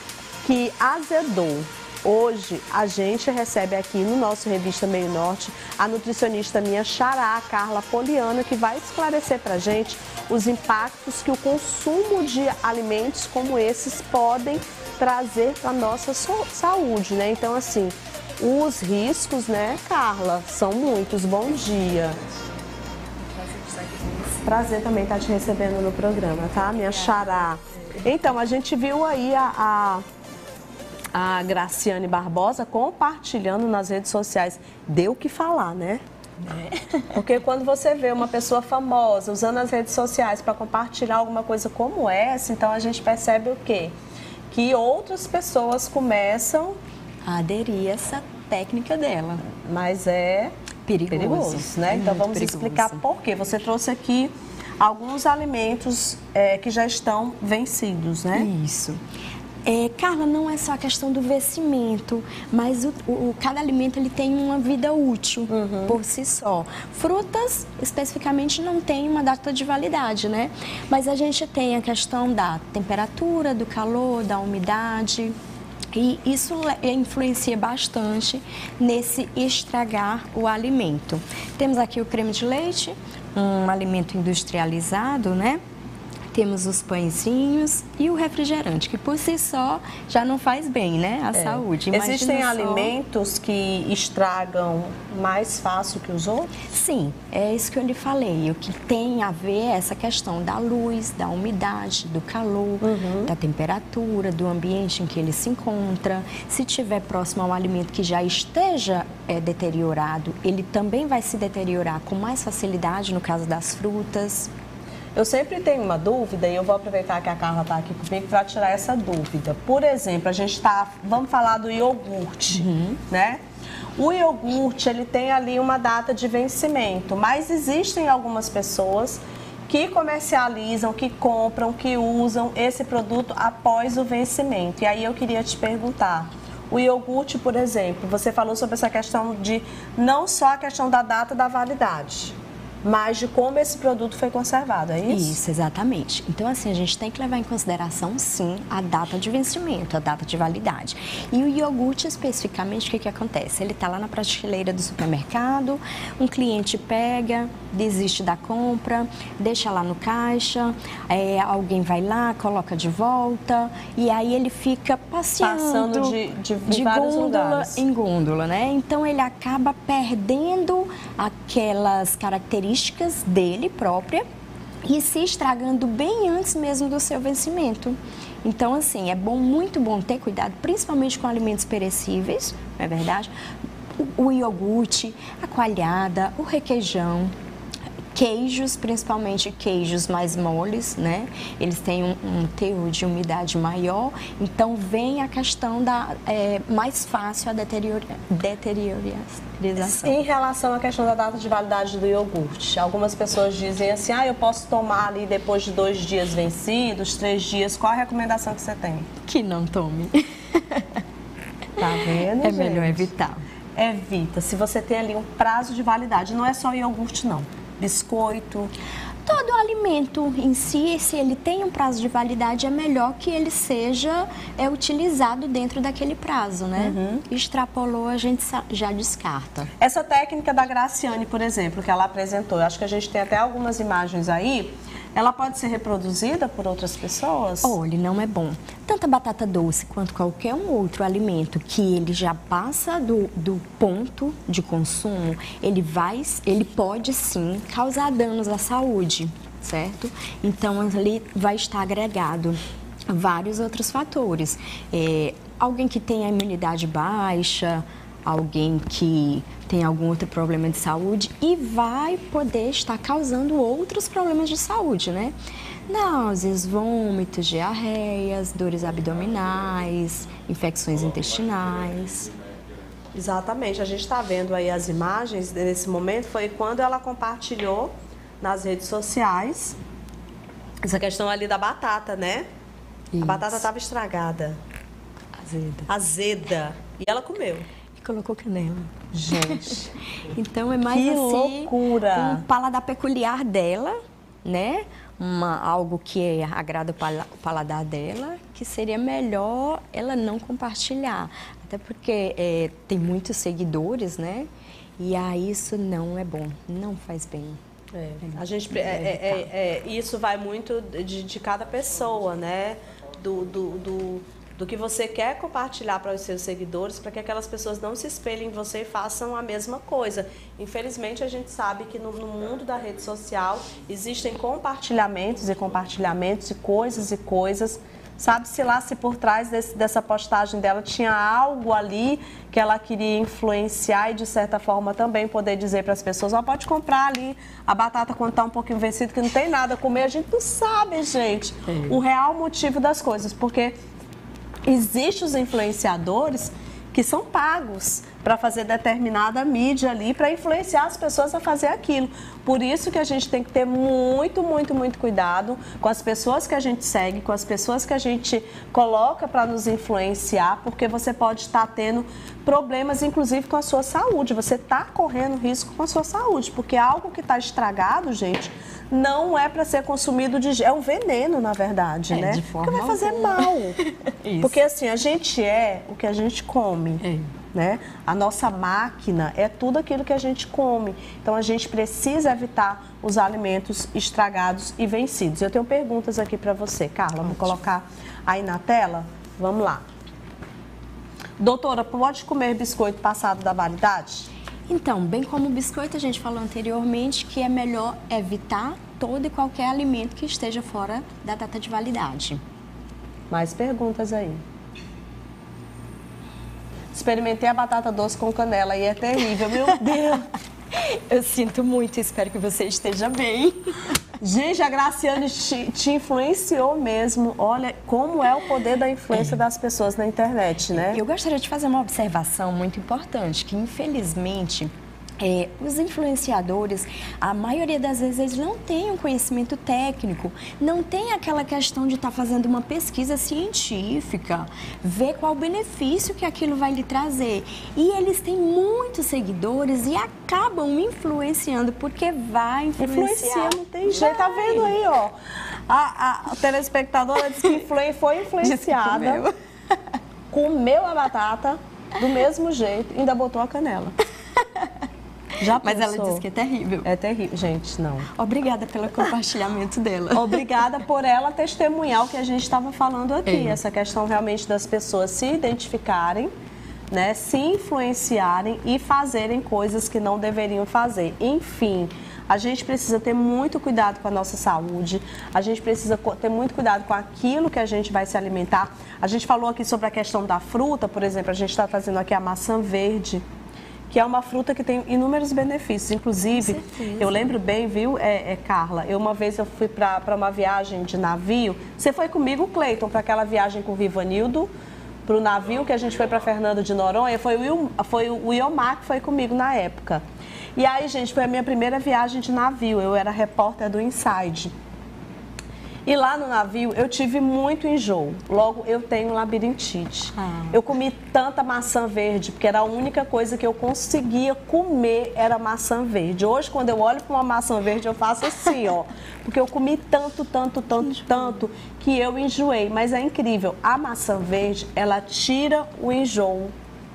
que azedou. Hoje a gente recebe aqui no nosso Revista Meio Norte a nutricionista minha Xará, Carla Poliana, que vai esclarecer para gente os impactos que o consumo de alimentos como esses podem trazer para a nossa saúde, né? Então, assim, os riscos, né, Carla, são muitos. Bom dia. Prazer também estar te recebendo no programa, tá? Minha Xará. Então, a gente viu aí a, a a Graciane Barbosa compartilhando nas redes sociais. Deu o que falar, né? É. Porque quando você vê uma pessoa famosa usando as redes sociais para compartilhar alguma coisa como essa, então a gente percebe o quê? Que outras pessoas começam a aderir a essa técnica dela. Mas é perigoso, perigoso né? É então vamos perigoso. explicar por quê. Você trouxe aqui alguns alimentos é, que já estão vencidos, né? Isso. É, Carla, não é só a questão do vencimento, mas o, o cada alimento ele tem uma vida útil uhum. por si só. Frutas, especificamente, não tem uma data de validade, né? Mas a gente tem a questão da temperatura, do calor, da umidade. E isso influencia bastante nesse estragar o alimento. Temos aqui o creme de leite, um alimento industrializado, né? Temos os pãezinhos e o refrigerante, que por si só já não faz bem, né? A é. saúde. Imagina Existem só... alimentos que estragam mais fácil que os outros? Sim, é isso que eu lhe falei. O que tem a ver é essa questão da luz, da umidade, do calor, uhum. da temperatura, do ambiente em que ele se encontra. Se tiver próximo a um alimento que já esteja é, deteriorado, ele também vai se deteriorar com mais facilidade no caso das frutas. Eu sempre tenho uma dúvida e eu vou aproveitar que a Carla está aqui comigo para tirar essa dúvida. Por exemplo, a gente está, vamos falar do iogurte, uhum. né? O iogurte, ele tem ali uma data de vencimento, mas existem algumas pessoas que comercializam, que compram, que usam esse produto após o vencimento. E aí eu queria te perguntar, o iogurte, por exemplo, você falou sobre essa questão de não só a questão da data da validade, mas de como esse produto foi conservado, é isso? Isso, exatamente. Então, assim, a gente tem que levar em consideração, sim, a data de vencimento, a data de validade. E o iogurte, especificamente, o que, que acontece? Ele está lá na prateleira do supermercado, um cliente pega, desiste da compra, deixa lá no caixa, é, alguém vai lá, coloca de volta, e aí ele fica passeando Passando de, de, de gôndola lugares. em gôndola, né? Então, ele acaba perdendo aquelas características dele própria e se estragando bem antes mesmo do seu vencimento. Então, assim, é bom, muito bom ter cuidado, principalmente com alimentos perecíveis, não é verdade? O, o iogurte, a coalhada, o requeijão, Queijos, principalmente queijos mais moles, né? Eles têm um, um teor de umidade maior, então vem a questão da é, mais fácil a deteriora, deteriorização. Em relação à questão da data de validade do iogurte, algumas pessoas dizem assim, ah, eu posso tomar ali depois de dois dias vencidos, três dias. Qual a recomendação que você tem? Que não tome. Tá vendo, É gente? melhor evitar. Evita. Se você tem ali um prazo de validade, não é só iogurte, não biscoito? Todo alimento em si, se ele tem um prazo de validade, é melhor que ele seja é, utilizado dentro daquele prazo, né? Uhum. Extrapolou, a gente já descarta. Essa técnica da Graciane, por exemplo, que ela apresentou, eu acho que a gente tem até algumas imagens aí ela pode ser reproduzida por outras pessoas? Olha, não é bom. Tanto a batata doce quanto qualquer um outro alimento que ele já passa do, do ponto de consumo, ele vai, ele pode sim causar danos à saúde, certo? Então ali vai estar agregado vários outros fatores. É, alguém que tem a imunidade baixa, alguém que tem algum outro problema de saúde e vai poder estar causando outros problemas de saúde, né? Náuseas, vômitos, diarreias, dores abdominais, infecções intestinais. Exatamente, a gente está vendo aí as imagens nesse momento, foi quando ela compartilhou nas redes sociais essa questão ali da batata, né? Isso. A batata estava estragada. Azeda. Azeda. E ela comeu. Colocou canela. Gente. então é mais que assim. loucura. Um paladar peculiar dela, né? Uma, algo que é, agrada o paladar dela, que seria melhor ela não compartilhar. Até porque é, tem muitos seguidores, né? E aí isso não é bom, não faz bem. É, a gente, é, é, é, isso vai muito de, de cada pessoa, né? Do, do, do, do, que você quer compartilhar para os seus seguidores, para que aquelas pessoas não se espelhem em você e façam a mesma coisa. Infelizmente, a gente sabe que no, no mundo da rede social existem compartilhamentos e compartilhamentos e coisas e coisas Sabe-se lá se por trás desse, dessa postagem dela tinha algo ali que ela queria influenciar e, de certa forma, também poder dizer para as pessoas: ó, oh, pode comprar ali a batata quando está um pouquinho vencido, que não tem nada a comer. A gente não sabe, gente, é. o real motivo das coisas, porque existem os influenciadores que são pagos para fazer determinada mídia ali, para influenciar as pessoas a fazer aquilo. Por isso que a gente tem que ter muito, muito, muito cuidado com as pessoas que a gente segue, com as pessoas que a gente coloca para nos influenciar, porque você pode estar tendo problemas, inclusive com a sua saúde. Você está correndo risco com a sua saúde, porque algo que está estragado, gente, não é para ser consumido de é um veneno na verdade, é, né? De forma Porque vai fazer mal. Porque assim a gente é o que a gente come. É. Né? A nossa máquina é tudo aquilo que a gente come. Então a gente precisa evitar os alimentos estragados e vencidos. Eu tenho perguntas aqui para você, Carla. Vou colocar aí na tela. Vamos lá. Doutora, pode comer biscoito passado da validade? Então, bem como o biscoito, a gente falou anteriormente que é melhor evitar todo e qualquer alimento que esteja fora da data de validade. Mais perguntas aí. Experimentei a batata doce com canela e é terrível, meu Deus. Eu sinto muito, espero que você esteja bem. Gente, a Graciane te, te, influenciou mesmo. Olha como é o poder da influência das pessoas na internet, né? Eu gostaria de fazer uma observação muito importante, que infelizmente é, os influenciadores, a maioria das vezes, eles não têm um conhecimento técnico, não tem aquela questão de estar tá fazendo uma pesquisa científica, ver qual o benefício que aquilo vai lhe trazer. E eles têm muitos seguidores e acabam influenciando, porque vai influenciar. Influencia, não tem jeito. Tá vendo aí, ó? A, a telespectadora disse que foi influenciada, comeu a batata do mesmo jeito, ainda botou a canela. Já Mas ela disse que é terrível. É terrível. Gente, não. Obrigada pelo compartilhamento dela. Obrigada por ela testemunhar o que a gente estava falando aqui. É. Essa questão realmente das pessoas se identificarem, né, se influenciarem e fazerem coisas que não deveriam fazer. Enfim, a gente precisa ter muito cuidado com a nossa saúde, a gente precisa ter muito cuidado com aquilo que a gente vai se alimentar. A gente falou aqui sobre a questão da fruta, por exemplo, a gente está fazendo aqui a maçã verde que é uma fruta que tem inúmeros benefícios. Inclusive, eu lembro bem, viu, é, é Carla? Eu uma vez eu fui para uma viagem de navio. Você foi comigo, Cleiton, para aquela viagem com o Vivanildo, para o navio que a gente foi para Fernando de Noronha. Foi o, foi o Iomar que foi comigo na época. E aí, gente, foi a minha primeira viagem de navio. Eu era repórter do Inside. E lá no navio eu tive muito enjoo. Logo, eu tenho labirintite. Ah. Eu comi tanta maçã verde, porque era a única coisa que eu conseguia comer era maçã verde. Hoje, quando eu olho para uma maçã verde, eu faço assim, ó. Porque eu comi tanto, tanto, tanto, tanto, que eu enjoei. Mas é incrível. A maçã verde, ela tira o enjoo,